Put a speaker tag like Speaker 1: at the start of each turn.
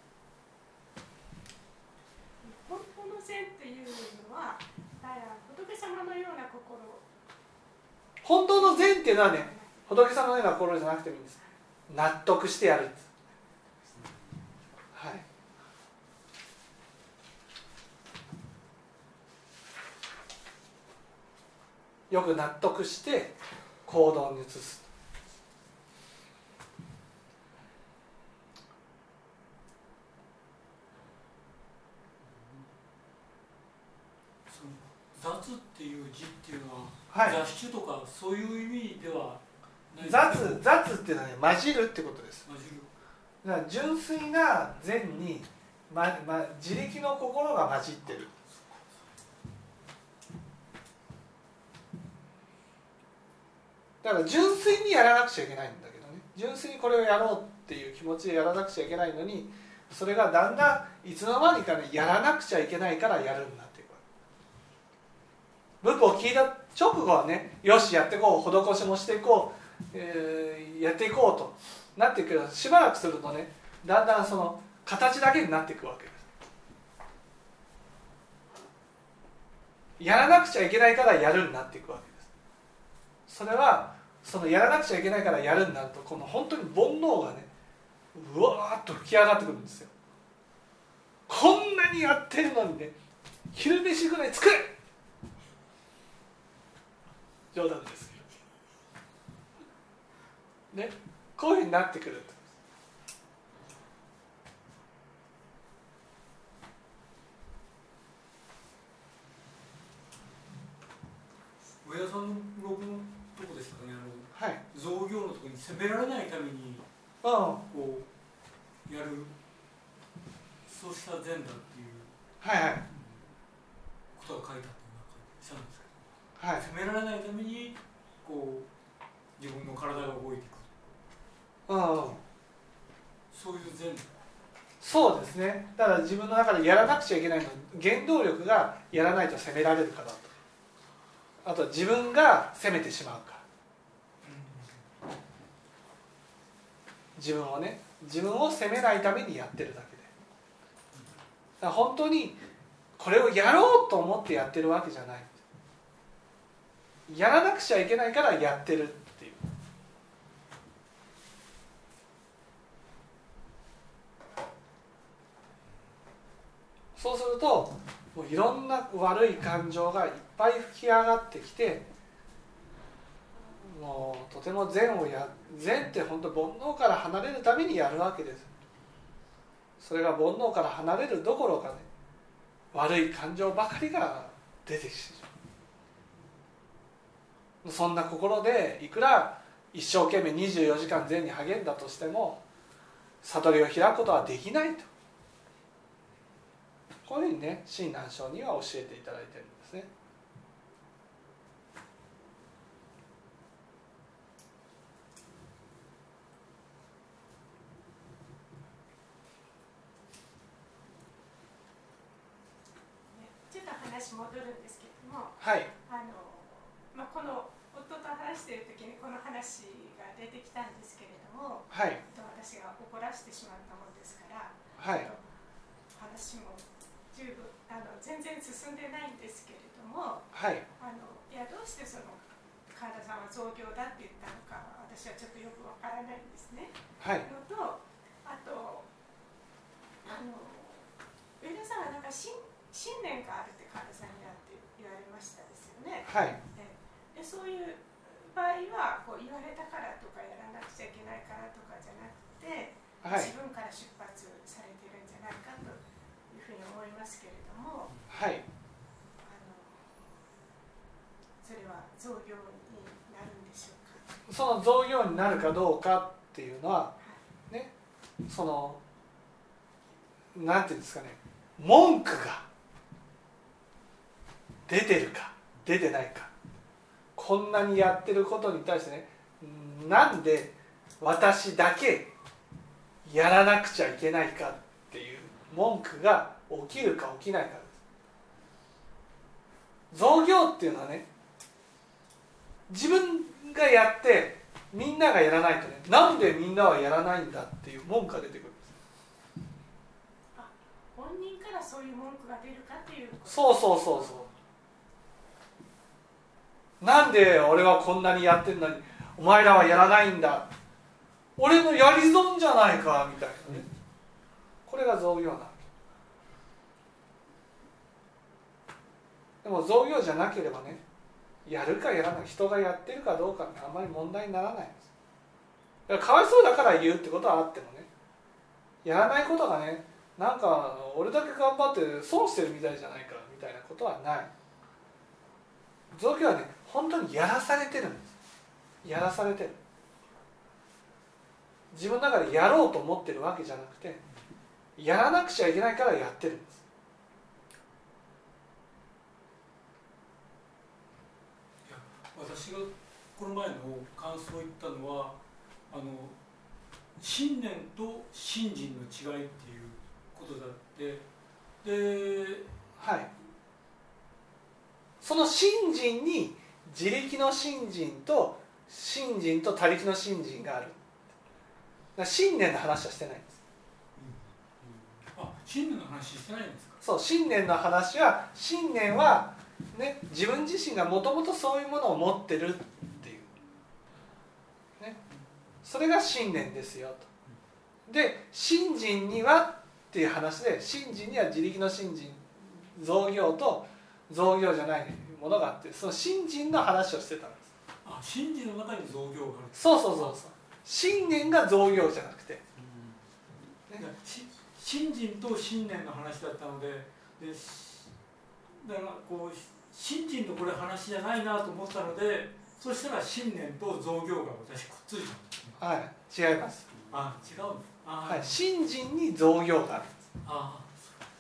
Speaker 1: 本当の善っていうのは仏様のような心。
Speaker 2: 本当の善っていうのはね仏様のような心じゃなくてもいいんです。納得してやるんですよく納得して行動に移す。
Speaker 3: 雑っていう字っていうのは、
Speaker 2: はい。
Speaker 3: 雑種とかそういう意味ではない
Speaker 2: 雑雑っていうのはね混じるってことです。だから純粋な善に、まま、自力の心が混じってるから純粋にやらなくちゃいけないんだけどね。純粋にこれをやろうっていう気持ちでやらなくちゃいけないのにそれがだんだんいつの間にかねやらなくちゃいけないからやるんだっていう。仏法を聞いた直後はねよしやっていこう施しもしていこう、えーやっていこうとなっていくけどしばらくするとねだんだんその形だけになっていくわけです。やらなくちゃいけないからやるになっていくわけです。それはそのやらなくちゃいけないからやるんだとこの本当に煩悩がねうわーっと吹き上がってくるんですよ。こんなにやってるのにね昼飯ぐらい作れ！冗談ですけど。ねこういうふうになってくるとて
Speaker 3: 上田さんのブログのとこでしたかねあ
Speaker 2: はい
Speaker 3: の造業のところに責められないために
Speaker 2: うん。
Speaker 3: こうやるそうした善だっていう
Speaker 2: はいはい。
Speaker 3: ことが書いてあったような感じしたんですけ
Speaker 2: はい。
Speaker 3: ど責められないためにこう自分の体が動いていく
Speaker 2: うん
Speaker 3: そういう善
Speaker 2: そうですね。だから自分の中でやらなくちゃいけないの原動力がやらないと責められるからと。あと自分が責めてしまうから自分をね自分を責めないためにやってるだけで。だ本当にこれをやろうと思ってやってるわけじゃない。やらなくちゃいけないからやってるっていう。そうするともういろんな悪い感情がいっぱい吹き上がってきてもうとても善をや善って本当煩悩から離れるためにやるわけです。それが煩悩から離れるどころかね悪い感情ばかりが出てきてしまう。そんな心でいくら一生懸命24時間善に励んだとしても悟りを開くことはできないと。こういうふうにね親鸞聖には教えていただいてるんですね
Speaker 1: ちょっと話戻るんですけれども
Speaker 2: はい。
Speaker 1: あの、まあ、この夫と話している時にこの話が出てきたんですけれども
Speaker 2: はい。
Speaker 1: 私が怒らせてしまったものですから
Speaker 2: はい。
Speaker 1: 話も十分あの全然進んでないんですけれども
Speaker 2: はい。
Speaker 1: あのいやどうしてその川田さんは造業だって言ったのか私はちょっとよくわからないんですね。
Speaker 2: はい。
Speaker 1: のとあとあの上田さんはなんか信信念があるって川田さんにはって言われましたですよね。
Speaker 2: はい。
Speaker 1: でそういう場合はこう言われたからとかやらなくちゃいけないからとかじゃなくて、
Speaker 2: はい。
Speaker 1: 自分から出発されてるんじゃないかというふうに思いますけれども
Speaker 2: はい。
Speaker 1: あのそれは造業になるんでしょうか？
Speaker 2: その造業になるかどうかっていうのはねそのなんていうんですかね文句が出てるか出てないか。こんなにやってることに対してねなんで私だけやらなくちゃいけないかっていう文句が起きるか起きないかです。造業っていうのはね自分がやってみんながやらないとねなんでみんなはやらないんだっていう文句が出てくるんです。
Speaker 1: 本人からそういう文句が出るかっていう
Speaker 2: そうそうそうそうなんで俺はこんなにやってんのにお前らはやらないんだ。俺のやり損じゃないかみたいなね。これが造業なでも造業じゃなければねやるかやらない人がやってるかどうかってあんまり問題にならないんです。だからかわいそうだから言うってことはあってもねやらないことがねなんか俺だけ頑張って損してるみたいじゃないかみたいなことはない。造業はね本当にやらされてるんです。やらされてる。自分の中でやろうと思ってるわけじゃなくてやらなくちゃいけないからやってるんです。
Speaker 3: 私がこの前の感想を言ったのはあの信念と信心の違いっていうことだって。で
Speaker 2: はい。その信心に自力の信心と信心と他力の信心がある。信念の話はしてないんです。
Speaker 3: あ信念の話してないんですか？
Speaker 2: そう信念の話は信念は、ね、自分自身がもともとそういうものを持ってるっていう、ね、それが信念ですよと。で信心にはっていう話で信心には自力の信心造業と造業じゃないものがあってその信心の話をしてたんです。
Speaker 3: あ信心の中に造業がある。
Speaker 2: そうそうそう。そう信念が造業じゃなくて、ね
Speaker 3: いやし信心と信念の話だったのででしだからこう信心のこれ話じゃないなと思ったのでそしたら信念と造業が私くっついた
Speaker 2: はい。違います、
Speaker 3: あ違う
Speaker 2: はい、信心に造業がある
Speaker 3: あ